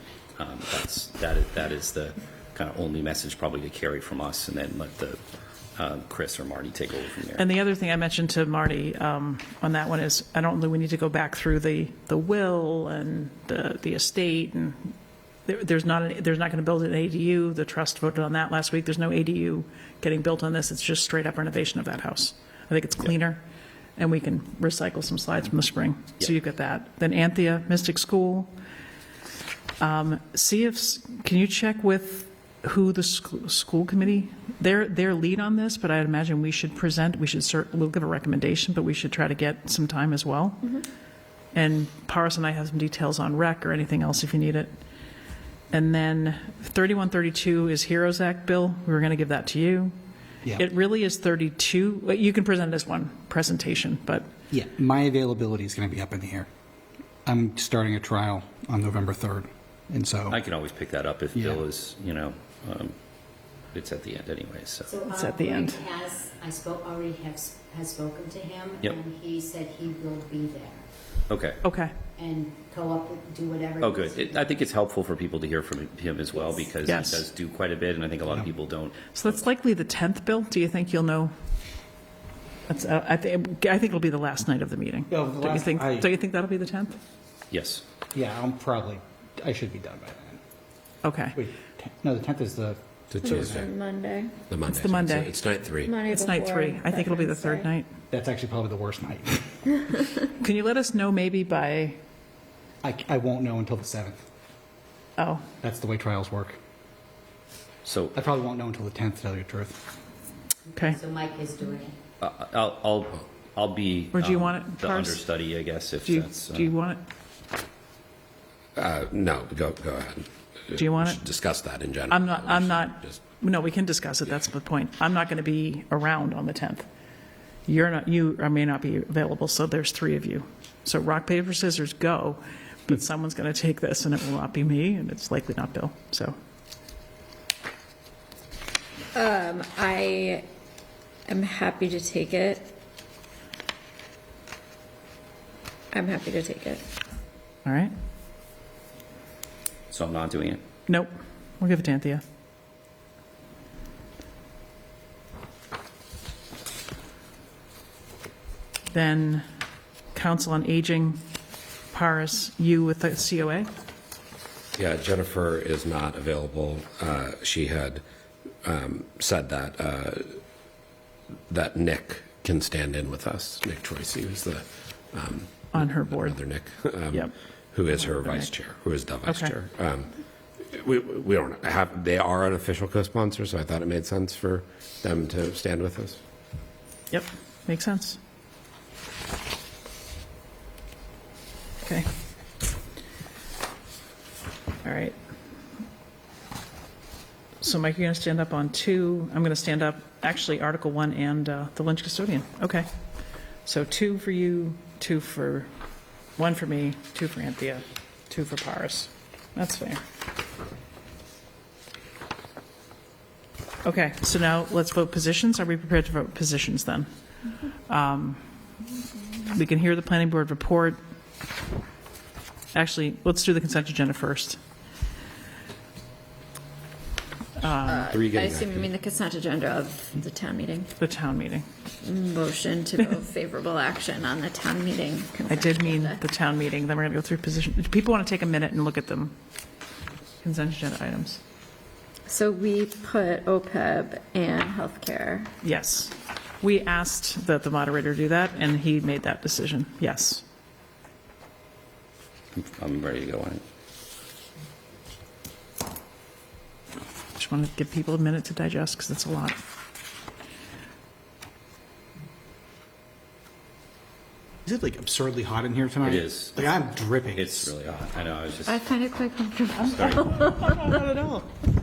Um, that's, that is, that is the kind of only message probably to carry from us, and then let the, um, Chris or Marty take over from there. And the other thing I mentioned to Marty um, on that one is, I don't know, we need to go back through the, the will and the, the estate, and there- there's not, an- there's not going to build an ADU, the trust voted on that last week, there's no ADU getting built on this, it's just straight-up renovation of that house. I think it's cleaner, and we can recycle some slides from the spring, so Yeah. you get that. Then Anthea, Mystic School, see if, s- can you check with who the sc- school committee, their, their lead on this, but I'd imagine we should present, we should cert, we'll give a recommendation, but we should try to get some time as well. And Paris and I have some details on rec or anything else if you need it. And then 3132 is Heroes Act bill, we were going to give that to you. Yeah. It really is 32, well, you can present it as one presentation, but Yeah, my availability is going to be up in the air. I'm starting a trial on November 3rd, and so, I can always pick that up if Yeah. Bill is, you know, um, it's at the end anyway, so. So It's Bob at the end. already has, I spoke, already have, has spoken to him. Yep. And he said he will be there Okay. okay, and go up, and do whatever. Oh, he needs good. to It- I think it's helpful for people to hear from him as well because he Yes. does do quite a bit and I think a lot of people don't. so that's likely the 10th bill, do you think you'll know? That's, uh, I think, I think it'll be the last night of the meeting. Yeah, the Don't you last- think, I- don't you think that'll be the 10th? Yes. yeah, I'm probably, I should be done by then. Okay. Wait, te- no, the 10th is the, The Tuesday, Monday. the Monday. the Monday. It's night three. Monday It's night before three. I think it'll be the Veterans third Day. night. that's actually probably the worst night. Can you let us know maybe by, I, I won't know until the 7th. oh, That's the way trials work. So I probably won't know until the 10th, to tell you the truth. okay. do. So Mike is doing it. uh, I'll, I'll, I'll be. Or do you um, want it The first? understudy, I guess, if Do you, that's. do you uh, want it? Uh, No, go, go ahead. Do you want We should it? Discuss that in general. I'm not, We I'm should not, just- no, we can discuss it. That's the point. I'm not going to be around on the 10th. You're not, you, I may not be available, so there's three of you. So rock, paper, scissors, go. But someone's going to take this and it will not be me and it's likely not Bill. So Um, I am happy to take it. I'm happy to take it. All right. So I'm not doing it. Nope. We'll give it to Anthea. Then Council on Aging, Paris, you with the COA? Yeah, Jennifer is not available. Uh, She had um, said that, uh, that Nick can stand in with us. Nick Troisi who's the. um, On her board. Another Nick. um, Yep. Who is her vice chair, who is the vice Okay. chair. Um, We, we don't have, they are an official co-sponsor, so I thought it made sense for them to stand with us. Yep, makes sense. Okay. All right. So Mike, you're going to stand up on two, I'm going to stand up, actually, Article One and uh, the Lynch custodian. Okay. So two for you, two for, one for me, two for Anthea, two for Paris. That's fair. Okay, so now let's vote positions. Are we prepared to vote positions then? Um, We can hear the planning board report. Actually, let's do the consent agenda first. Three I getting assume you mean the consent agenda of the town meeting. The town meeting. Motion to vote favorable action on the town meeting. I consent did mean agenda. the town meeting, then we're going to go through position. if People want to take a minute and look at them. Consent agenda items. So we put OPEB and healthcare. Yes. We asked that the moderator do that, and he made that decision. Yes. I'm- I'm ready to go on it. Just want to give people a minute to digest, because it's a lot. Is it like absurdly hot in here tonight? It is. Like, I'm dripping. It's really hot. I know, I was just, I find it quite comfortable. Not at all.